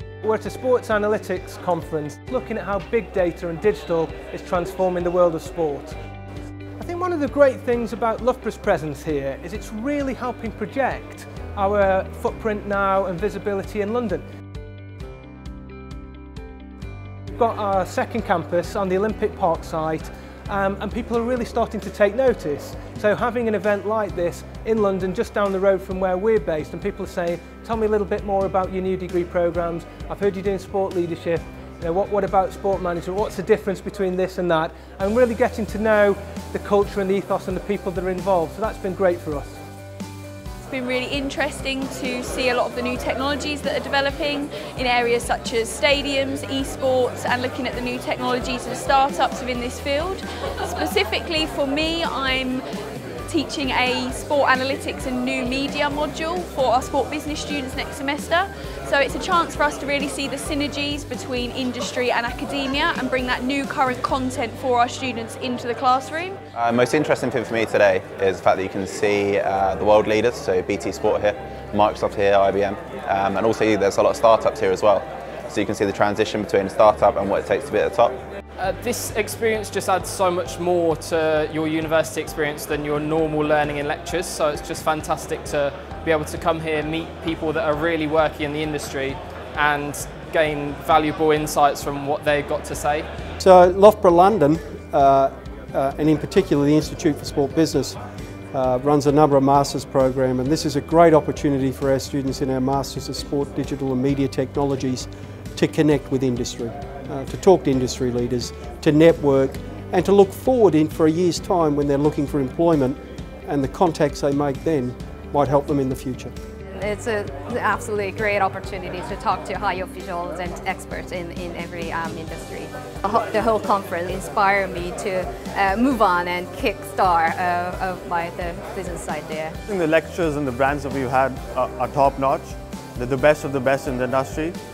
We're at a sports analytics conference looking at how big data and digital is transforming the world of sport. I think one of the great things about Loughborough's presence here is it's really helping project our footprint now and visibility in London. We've got our second campus on the Olympic Park site um, and people are really starting to take notice. So having an event like this in London, just down the road from where we're based, and people are saying, tell me a little bit more about your new degree programmes, I've heard you're doing sport leadership, you know, what, what about sport management, what's the difference between this and that, and really getting to know the culture and the ethos and the people that are involved. So that's been great for us been really interesting to see a lot of the new technologies that are developing in areas such as stadiums, esports and looking at the new technologies and startups within this field. Specifically for me, I'm teaching a sport analytics and new media module for our sport business students next semester. So it's a chance for us to really see the synergies between industry and academia and bring that new current content for our students into the classroom. Uh, most interesting thing for me today is the fact that you can see uh, the world leaders, so BT Sport here, Microsoft here, IBM, um, and also there's a lot of startups here as well. So you can see the transition between a startup and what it takes to be at the top. Uh, this experience just adds so much more to your university experience than your normal learning in lectures, so it's just fantastic to be able to come here, meet people that are really working in the industry and gain valuable insights from what they've got to say. So Loughborough London, uh, uh, and in particular the Institute for Sport Business, uh, runs a number of masters program and this is a great opportunity for our students in our Masters of Sport, Digital and Media Technologies to connect with industry uh, to talk to industry leaders, to network, and to look forward in for a year's time when they're looking for employment and the contacts they make then might help them in the future. It's an absolutely great opportunity to talk to high officials and experts in, in every um, industry. The whole conference inspired me to uh, move on and kickstart uh, of my the business side there. I think the lectures and the brands that we've had are, are top notch. They're the best of the best in the industry.